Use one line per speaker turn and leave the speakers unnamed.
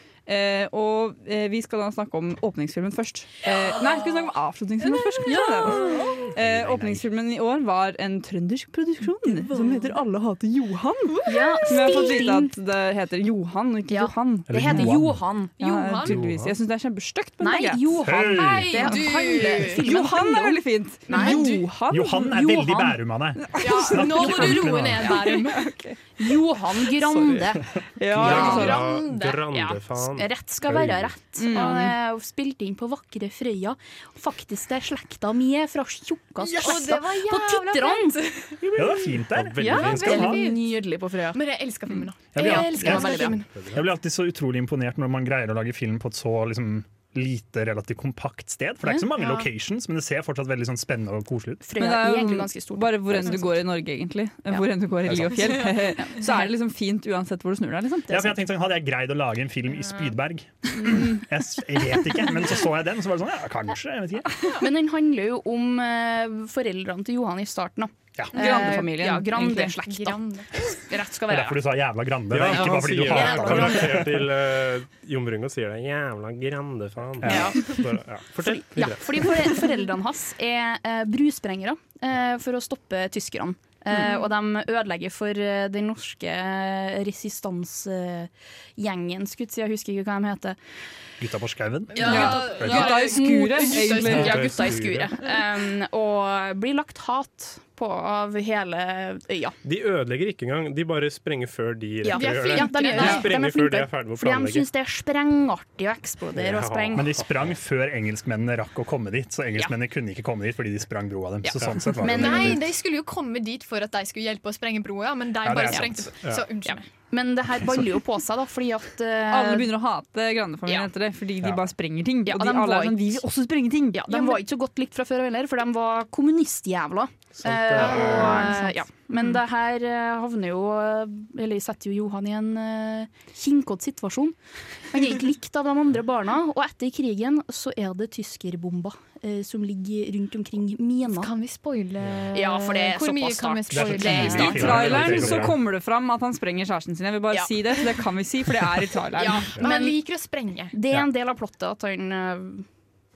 Eh, og eh, vi skal da snakke om åpningsfilmen først. Eh, nei, skal vi snakke om avslutningsfilmen først? kanskje? Eh, åpningsfilmen i år var en trøndersk produksjon som heter 'Alle hater Johan'.
Ja,
Men jeg har fått vite at det heter Johan, og ikke
Ja.
Johan.
Det heter Johan.
Ja, tydeligvis. Jeg syns det er kjempestygt. men
Nei,
det er greit.
Johan.
Hei,
du.
Det handler filmen
Johan
handler
er
om.
veldig fint. Men
Nei, du-
Johan?
Johan er
Johan.
veldig Bærum av deg.
Ja, nå må du roe ned, Bærum.
Johan Grande.
Ja, ikke sant?
Ja,
Grande.
Ja.
Grande, faen.
Rett skal være rett. Han er spilt inn på vakre Frøya. Faktisk der slekta mi er fra Tjukkast.
Yes! Og det
slekta.
var jævla
på Titran!
Ja, det var fint der.
Veldig
Ja,
fin
skal
veldig
han ha.
nydelig på Frøya.
Men jeg elsker filmen nå.
Jeg blir,
Jeg
alltid,
elsker den veldig bra.
jeg blir alltid så utrolig imponert når man greier å lage film på et så liksom, lite, relativt kompakt sted. For det er ikke så mange locations, men det ser fortsatt veldig sånn spennende og koselig ut.
Men
Frøya
det
er
er
egentlig ganske
jo
stort.
bare hvor enn du går i Norge, egentlig. Hvor enn du går i li og fjell. Så er det liksom fint uansett hvor du snur deg. liksom
Ja, for jeg tenkte sånn, Hadde jeg greid å lage en film i Spydberg? Jeg s- jeg vet ikke, men så så jeg den, og så var det sånn ja, kanskje. jeg vet ikke
Men den handler jo om eh, foreldrene til Johan i starten. da. Eh,
Grandefamilien,
Ja,
egentlig.
Grande-slekt, da. Rett skal
Det er
være.
derfor du sa jævla Grande.
Ja,
det er ikke bare fordi du
han
hater
sier-
Grande.
karakter til uh, Jon Brungo sier det. Jævla grande, faen.
Ja.
Bare, ja. Fortell.
Ja,
videre.
fordi fore- foreldrene hans er eh, brusprengere eh, for å stoppe tyskerne. Eh,
Mm.
Og de ødelegger for eh, den norske eh, resistansegjengen, skulle jeg si. Jeg husker ikke hva de heter.
Gutta på skauen?
Ja,
Gutta-
Gutta i skuret, egentlig.
Ja, gutta i skuret. Um, og blir lagt hat på av hele øya.
De ødelegger ikke engang, de bare sprenger før de rekker
Ja,
å gjøre
ja,
det.
de gjør det.
sprenger
er
før de
flinke.
er ferdig med å
Fordi de
planlegge.
syns det er sprengartig å eksplodere og sprenge.
Men de sprang før engelskmennene rakk å komme dit, så engelskmennene kunne ikke komme dit fordi de sprang broa dem. Så sånn sett var det
Men
jo
nei,
veldig-
de skulle jo komme dit for at de skulle hjelpe å sprenge broa, men de
Ja, det
bare
er
sprengte.
sant. Ja.
Så unnskyld meg.
Men det her baller jo på seg, da, fordi at eh,
Alle begynner å hate Grande-familien etter det, fordi de
Ja.
bare sprenger ting.
Ja,
og de
de
alle
var
er sånn, vi vil også sprenge ting.
Ja, de var ikke så godt likt fra før heller, for de var kommunistjævla.
Sant,
Eh,
ja.
og,
Sant.
ja. Men det her eh, havner jo eh, Eller setter jo Johan i en uh, kinkete situasjon. Han er ikke likt av de andre barna, og etter krigen så er det tyskerbomber eh, som ligger rundt omkring mina. Kan
vi spoile
Ja, for det er
Hvor mye
såpass
kan vi
start.
spoile?
Det er
I
start.
traileren så kommer det fram at han sprenger kjæresten sin. Jeg vil bare
Ja.
si det, for det kan vi si, for det er i traileren.
Ja,
Men han
men
liker å sprenge.
det er en del av plottet at han eh,